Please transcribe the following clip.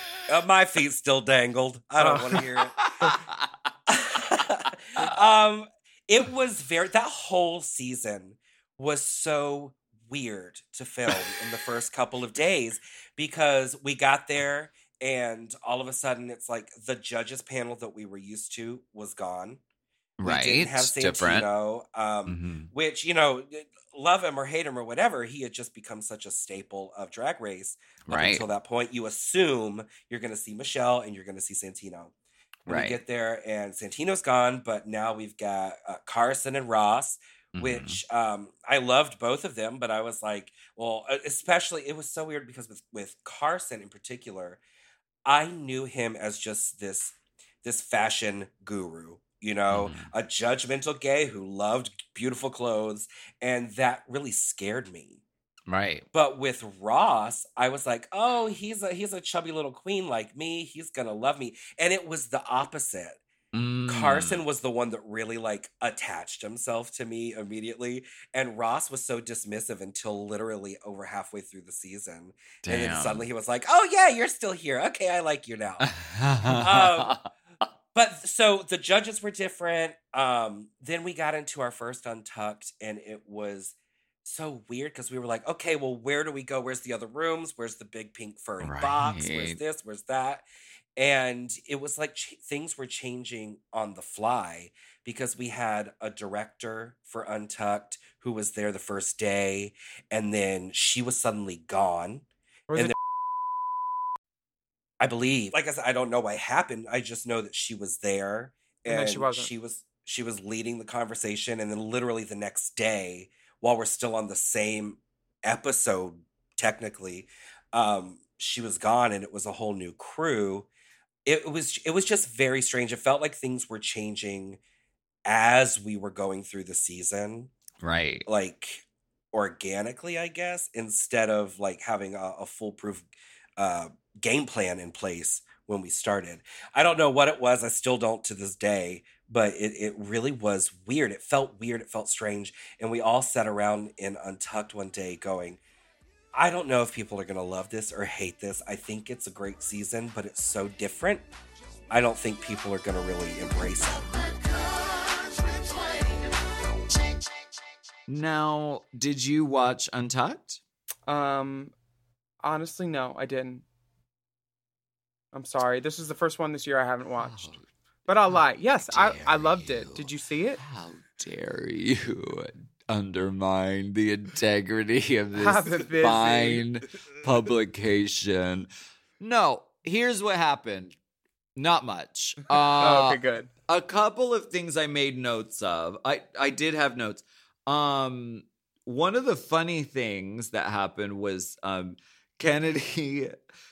Uh, my feet still dangled. I don't Oh. want to hear it. um, it was very that whole season was so weird to film in the first couple of days because we got there and all of a sudden it's like the judges panel that we were used to was gone. right. We didn't have Different. Santino, um, Mhm. which you know, love him or hate him or whatever, he had just become such a staple of Drag Race. Up Right. until that point, you assume you're going to see Michelle and you're going to see Santino. And Right. We get there and Santino's gone, but now we've got uh, Carson and Ross, Mhm. which um, I loved both of them, but I was like, well, especially it was so weird because with with Carson in particular, I knew him as just this this fashion guru, you know, Mhm. a judgmental gay who loved beautiful clothes, and that really scared me. Right. But with Ross, I was like, oh, he's a he's a chubby little queen like me. He's gonna love me. And it was the opposite. Mm. Carson was the one that really like attached himself to me immediately. And Ross was so dismissive until literally over halfway through the season. And then suddenly he was like, Oh yeah, you're still here. Okay, I like you now. Um, but so the judges were different. Um, then we got into our first Untucked, and it was so weird because we were like, okay, well, where do we go? Where's the other rooms? Where's the big pink furry box? Where's this? Where's that? And it was like ch- things were changing on the fly because we had a director for Untucked who was there the first day, and then she was suddenly gone. Was And it- I believe. Like I said, I don't know what happened. I just know that she was there And and, she wasn't. She was she was leading the conversation, and then literally the next day, while we're still on the same episode, technically, um, she was gone, and it was a whole new crew. It was it was just very strange. It felt like things were changing as we were going through the season right. like organically, I guess, instead of like having a, a foolproof uh, game plan in place when we started. I don't know what it was. I still don't to this day, but it, it really was weird. It felt weird. It felt strange. And we all sat around in Untucked one day going, I don't know if people are going to love this or hate this. I think it's a great season, but it's so different. I don't think people are going to really embrace it. Now, did you watch Untucked? Um, honestly, no, I didn't. I'm sorry. This is the first one this year I haven't watched. But I'll lie. Yes, I, I loved it. Did you see it? How dare you undermine the integrity of this fine publication? No, here's what happened. Not much. Uh, okay, good. a couple of things I made notes of. I I did have notes. Um one of the funny things that happened was um Kennedy